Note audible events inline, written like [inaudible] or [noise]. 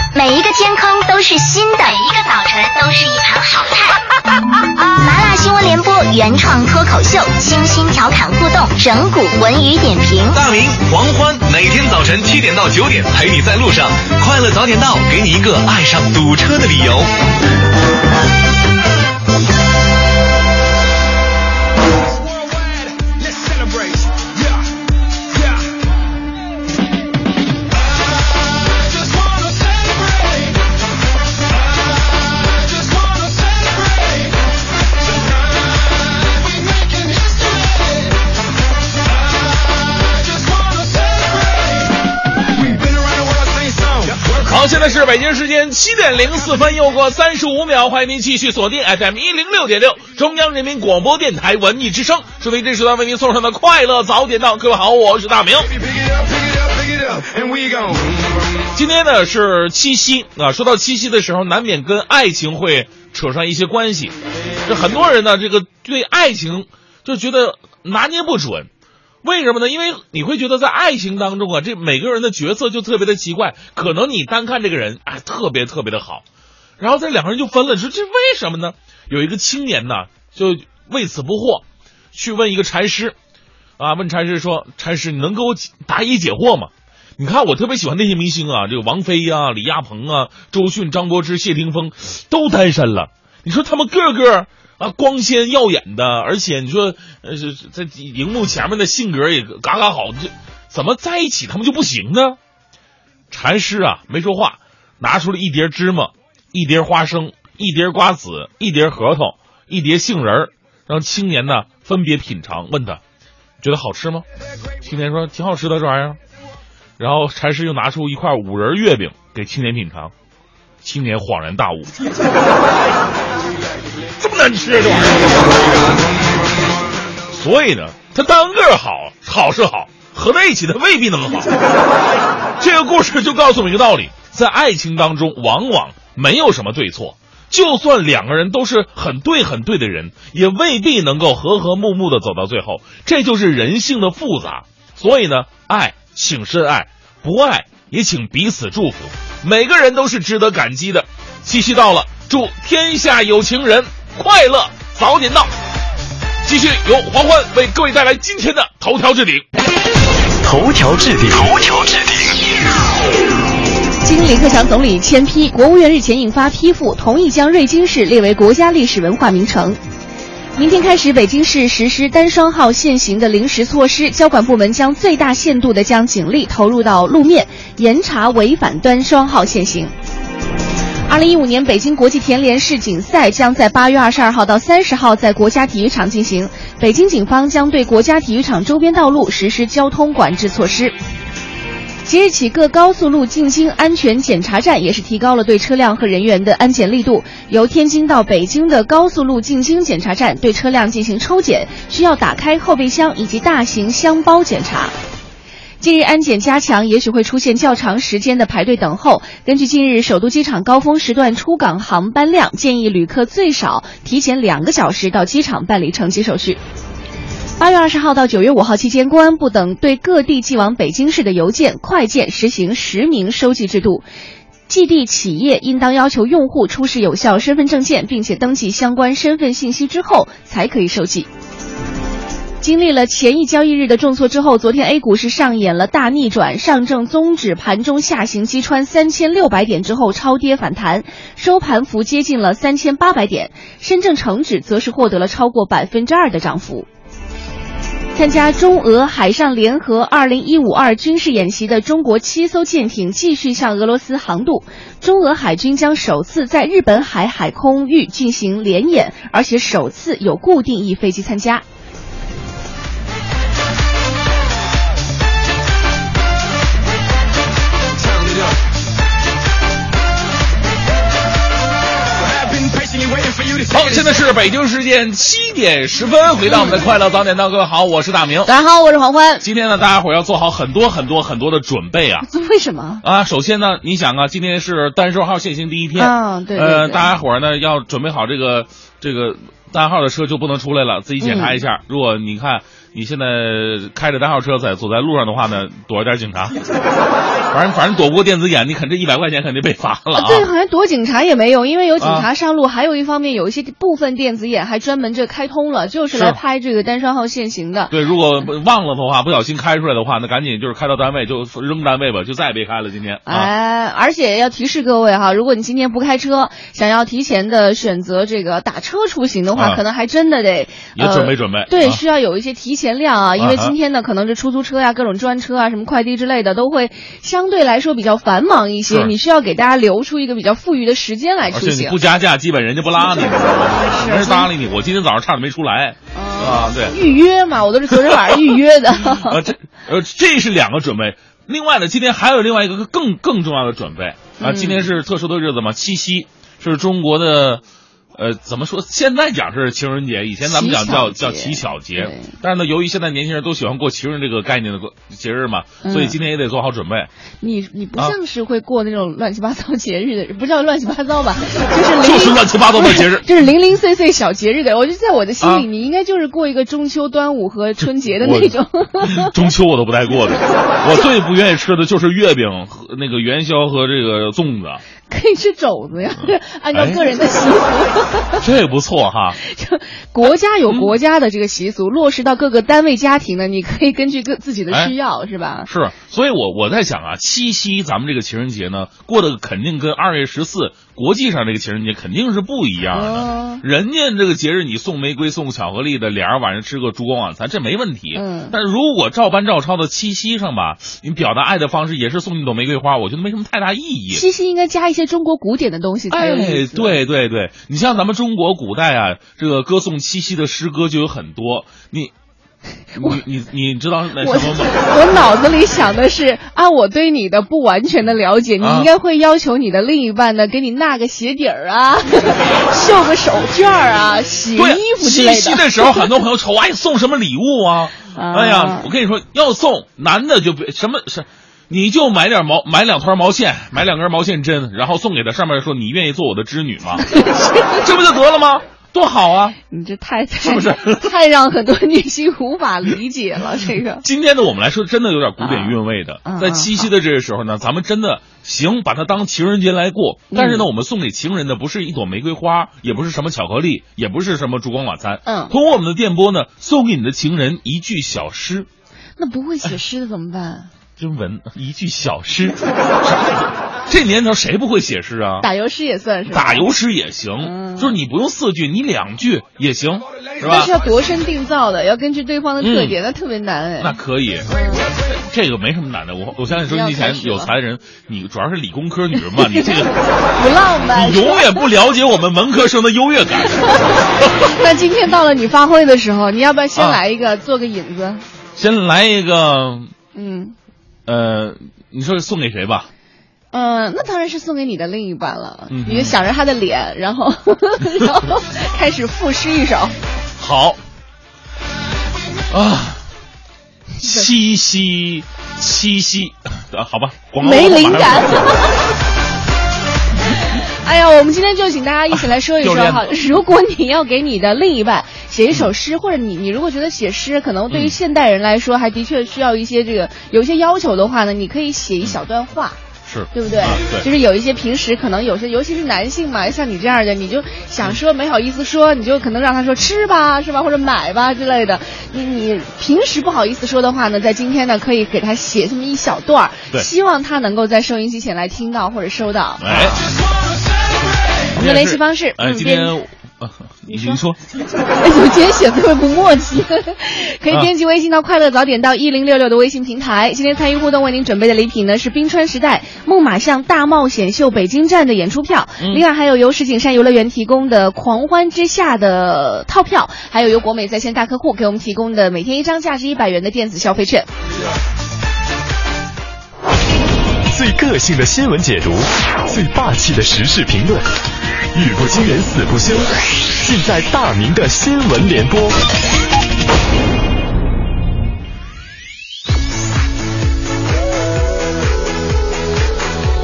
每一个天空都是新的，每一个早晨都是一盘好菜。麻辣新闻联播原创脱口秀，清新调侃互动，整蛊文娱点评。大明、黄欢，每天早晨七点到九点陪你在路上，快乐早点到，给你一个爱上堵车的理由。是北京时间七点零四分，又过三十五秒，欢迎您继续锁定 FM 一零六点六，中央人民广播电台文艺之声，收听这时段为您送上的快乐早点到。各位好，我是大明。今天呢是七夕啊，说到七夕的时候，难免跟爱情会扯上一些关系。这很多人呢，这个对爱情就觉得拿捏不准。为什么呢？因为你会觉得在爱情当中啊，这每个人的角色就特别的奇怪。可能你单看这个人，哎，特别特别的好，然后这两个人就分了。说这为什么呢？有一个青年呢，就为此不惑，去问一个禅师，啊，问禅师说：“禅师，你能给我答疑解惑吗？你看我特别喜欢那些明星啊，这个王菲呀、李亚鹏啊、周迅、张柏芝、谢霆锋都单身了，你说他们个个。”啊，光鲜耀眼的，而且你说，呃，在荧幕前面的性格也嘎嘎好，这怎么在一起他们就不行呢？禅师啊，没说话，拿出了一碟芝麻，一碟花生，一碟瓜子，一碟核桃，一碟杏仁让青年呢分别品尝，问他觉得好吃吗？青年说挺好吃的这玩意儿。然后禅师又拿出一块五仁月饼给青年品尝，青年恍然大悟。这么难吃这玩意儿，所以呢，他单个好好是好，合在一起他未必能好。[laughs] 这个故事就告诉我们一个道理：在爱情当中，往往没有什么对错，就算两个人都是很对很对的人，也未必能够和和睦睦的走到最后。这就是人性的复杂。所以呢，爱请深爱，不爱也请彼此祝福。每个人都是值得感激的。七夕到了，祝天下有情人。快乐早点到，继续由黄欢为各位带来今天的头条置顶。头条置顶，头条置顶。经李克强总理签批，国务院日前印发批复，同意将瑞金市列为国家历史文化名城。明天开始，北京市实施单双号限行的临时措施，交管部门将最大限度的将警力投入到路面，严查违反单双号限行。二零一五年北京国际田联世锦赛将在八月二十二号到三十号在国家体育场进行。北京警方将对国家体育场周边道路实施交通管制措施。即日起，各高速路进京安全检查站也是提高了对车辆和人员的安检力度。由天津到北京的高速路进京检查站对车辆进行抽检，需要打开后备箱以及大型箱包检查。近日安检加强，也许会出现较长时间的排队等候。根据近日首都机场高峰时段出港航班量，建议旅客最少提前两个小时到机场办理乘机手续。八月二十号到九月五号期间，公安部等对各地寄往北京市的邮件、快件实行实名收寄制度，寄递企业应当要求用户出示有效身份证件，并且登记相关身份信息之后才可以收寄。经历了前一交易日的重挫之后，昨天 A 股是上演了大逆转，上证综指盘中下行击穿三千六百点之后超跌反弹，收盘幅接近了三千八百点。深证成指则是获得了超过百分之二的涨幅。参加中俄海上联合二零一五二军事演习的中国七艘舰艇继续向俄罗斯航渡，中俄海军将首次在日本海海空域进行联演，而且首次有固定翼飞机参加。好，现在是北京时间七点十分，回到我们的快乐早点到，各位好，我是大明，大家好，我是黄欢。今天呢，大家伙要做好很多很多很多的准备啊。为什么啊？首先呢，你想啊，今天是单双号限行第一天嗯，对，呃，大家伙呢要准备好这个这个单号的车就不能出来了，自己检查一下。如果你看你现在开着单号车在走在路上的话呢，躲着点警察，[laughs] 反正反正躲不过电子眼，你肯这一百块钱肯定被罚了啊！对，好像躲警察也没用，因为有警察上路，还有一方面有一些部分电子眼还专门这开通了，就是来拍这个单双号限行的。对，如果忘了的话，不小心开出来的话，那赶紧就是开到单位就扔单位吧，就再也别开了。今天，哎，而且要提示各位哈，如果你今天不开车，想要提前的选择这个打车出行的话，可能还真的得也准备准备。对，需要有一些提前量啊，因为今天呢，可能是出租车呀、各种专车啊、什么快递之类的，都会相对来说比较繁忙一些，你需要给大家留出一个比较富裕的时间来出行。而且你不加价，基本人家不拉你，[laughs] 没人搭理你。我今天早上差点没出来啊！对，预约嘛，我都是昨天晚上预约的。呃，[laughs] 这呃，这是两个准备。另外呢，今天还有另外一个更更重要的准备啊！今天是特殊的日子嘛，七夕是中国的。呃，怎么说？现在讲是情人节，以前咱们讲叫叫乞巧节。但是呢，由于现在年轻人都喜欢过情人这个概念的节日嘛，所以今天也得做好准备。你你不像是会过那种乱七八糟节日的人，不叫乱七八糟吧？[laughs] 就是就是乱七八糟的节日，就是零零碎碎小节日的。我就在我的心里，你应该就是过一个中秋、端午和春节的那种。[laughs] 中秋我都不带过的，我最不愿意吃的就是月饼、和那个元宵和这个粽子。可以吃肘子呀，[laughs] 按照个人的习俗。[laughs] 这不错哈。就国家有国家的这个习俗，落实到各个单位家庭呢，你可以根据各自己的需要，是吧？是，所以我我在想啊，七夕咱们这个情人节呢，过得肯定跟二月十四国际上这个情人节肯定是不一样的。人家这个节日你送玫瑰送巧克力的，俩人晚上吃个烛光晚餐，这没问题。嗯。但如果照搬照抄的七夕上吧，你表达爱的方式也是送一朵玫瑰花，我觉得没什么太大意义。七夕应该加一些中国古典的东西才有意思。对对对，你像咱们中国古代啊，这个歌颂七夕的诗歌就有很多。你。[laughs] 你你你知道那什么吗？[laughs] 我脑子里想的是，按我对你的不完全的了解，你应该会要求你的另一半呢，给你纳个鞋底儿啊，[laughs] 绣个手绢啊，洗衣服之类的。七夕的时候，很多朋友愁，哎，送什么礼物啊？哎呀，我跟你说，要送男的就别什么是，你就买点毛，买两团毛线，买两根毛线针，然后送给他，上面说你愿意做我的织女吗？这不就得了吗？多好啊！你这太是不是 [laughs] 太让很多女性无法理解了？[laughs] 这个今天的我们来说，真的有点古典韵味的。在七夕的这个时候呢，咱们真的行，把它当情人节来过。但是呢，我们送给情人的不是一朵玫瑰花，也不是什么巧克力，也不是什么烛光晚餐。嗯，通过我们的电波呢，送给你的情人一句小诗。那不会写诗的怎么办？就文一句小诗。[laughs] 这年头谁不会写诗啊？打油诗也算是。打油诗也行，就是你不用四句，你两句也行，是吧？但是要度身定造的，要根据对方的特点，那特别难哎。那可以，这个没什么难的。我我相信收音机前有才的人，你主要是理工科女人嘛，[laughs] 你这个不浪漫，你永远不了解我们文科生的优越感。[laughs] 那今天到了你发挥的时候，你要不要先来一个做个引子？先来一个，嗯，呃，你说是送给谁吧？嗯，那当然是送给你的另一半了。你就想着他的脸，然后 [laughs] 然后开始赋诗一首。好啊，[laughs] 七夕七夕啊，好吧，没灵感。哎呀，我们今天就请大家一起来说一说 [laughs] 哈，如果你要给你的另一半写一首诗，或者你你如果觉得写诗可能对于现代人来说还的确需要一些这个有一些要求的话呢，你可以写一小段话。是对不对？对，就是有一些平时可能有些，尤其是男性嘛，像你这样的，你就想说没好意思说，你就可能让他说吃吧，是吧？或者买吧之类的。你你平时不好意思说的话呢，在今天呢，可以给他写这么一小段儿，希望他能够在收音机前来听到或者收到。哎，我们的联系方式，哎，今天。你说，说，哎，怎么今天写的特别不默契？[laughs] 可以编辑微信到“快乐早点到一零六六”的微信平台。今天参与互动为您准备的礼品呢是冰川时代木马巷大冒险秀北京站的演出票，另外还有由石景山游乐园提供的狂欢之夏的套票，还有由国美在线大客户给我们提供的每天一张价值一百元的电子消费券。最个性的新闻解读，最霸气的时事评论。语不惊人死不休，尽在大明的新闻联播。